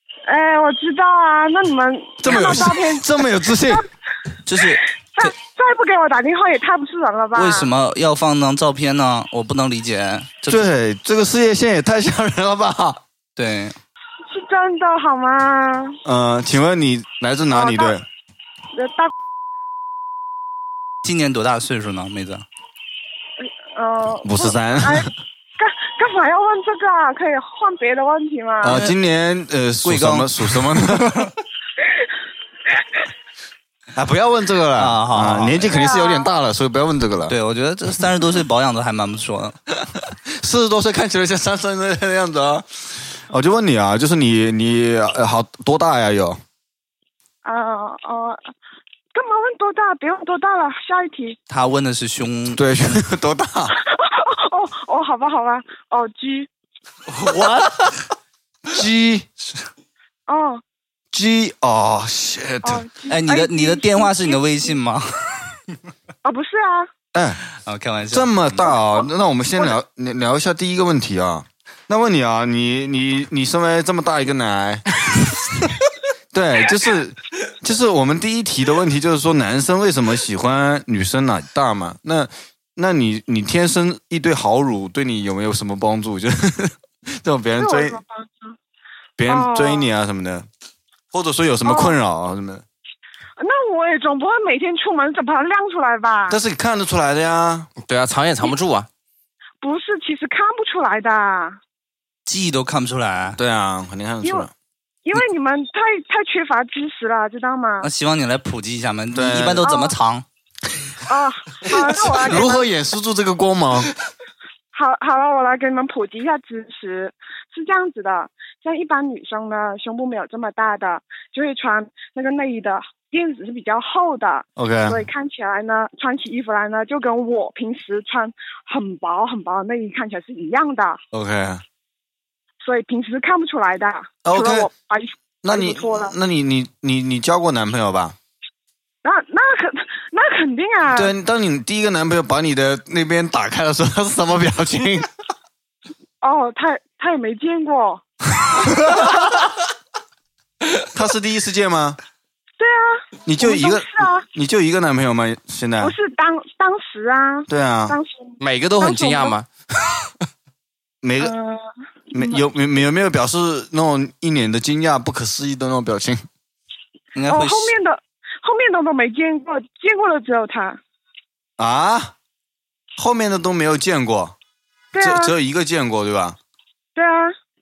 哎，我知道啊，那你们这么看有到照 片，这么有自信，就是再再不给我打电话也太不是人了吧？为什？么要放张照片呢？我不能理解。这对这个事业线也太吓人了 吧？对，是真的好吗？嗯、请问你来自哪里哦队？呃大今年多大岁数呢，妹子？呃，五十三哎，干干嘛要问这个啊？可以换别的问题吗？啊，今年 呃属贵什么庚属什么呢？ 啊，不要问这个了啊好好好年纪肯定是有点大了，所以不要问这个了。对，我觉得这三十多岁保养的还蛮不错的。四十多岁看起来像三十岁的样子啊。我就问你啊，就是你你呃好多大呀？有啊哦、干嘛问多大？别问多大了，下一题。他问的是胸，对 多大？哦哦，好吧好吧，哦鸡，鸡哦鸡哦，shit！哦鸡。哎，你的你的鸡电话是你的微信吗？ 哦不是啊，哎，啊，开玩笑。这么大啊？那我们先聊聊聊一下第一个问题啊。那问你啊，你你你身为这么大一个奶， 对，就是就是我们第一题的问题就是说，男生为什么喜欢女生奶大嘛？那那你你天生一对好乳，对你有没有什么帮助？就是 这种别人是我追说别人哦追你啊什么的，或者说有什么困扰啊什么的，那我也总不会每天出门就把它亮出来吧？但是你看得出来的呀。对啊，藏也藏不住啊。不是，其实看不出来的，记忆都看不出来。对啊，肯定看得出来。因为你们太太缺乏知识了，知道吗那？希望你来普及一下嘛，你对一般都怎么藏？哦，好，那 我来给 你如们何掩饰住这个光芒？好好了，我来给你们普及一下知识，是这样子的，像一般女生呢，胸部没有这么大的，就会穿那个内衣的垫子是比较厚的， OK，嗯所以看起来呢，穿起衣服来呢，就跟我平时穿很薄很薄的内衣看起来是一样的， OK，所以平时是看不出来的。 OK 除了我把衣服，那你不错了那你你你你交过男朋友吧？那那肯那肯定啊，对，当你第一个男朋友把你的那边打开的时候，他是什么表 情？哦，他他也没见过，他是第一次见吗？对啊，你就一我个们都是啊，你就一个男朋友吗？现在不？是当当时啊，对啊，当时每个都很惊嗯讶吗？每个嗯、没有没有没有表示那种一脸的惊讶、不可思议的那种表情？应该哦，会后面的后面的都没见过，见过的只有他。啊，后面的都没有见过，对啊只，只有一个见过，对吧？对啊，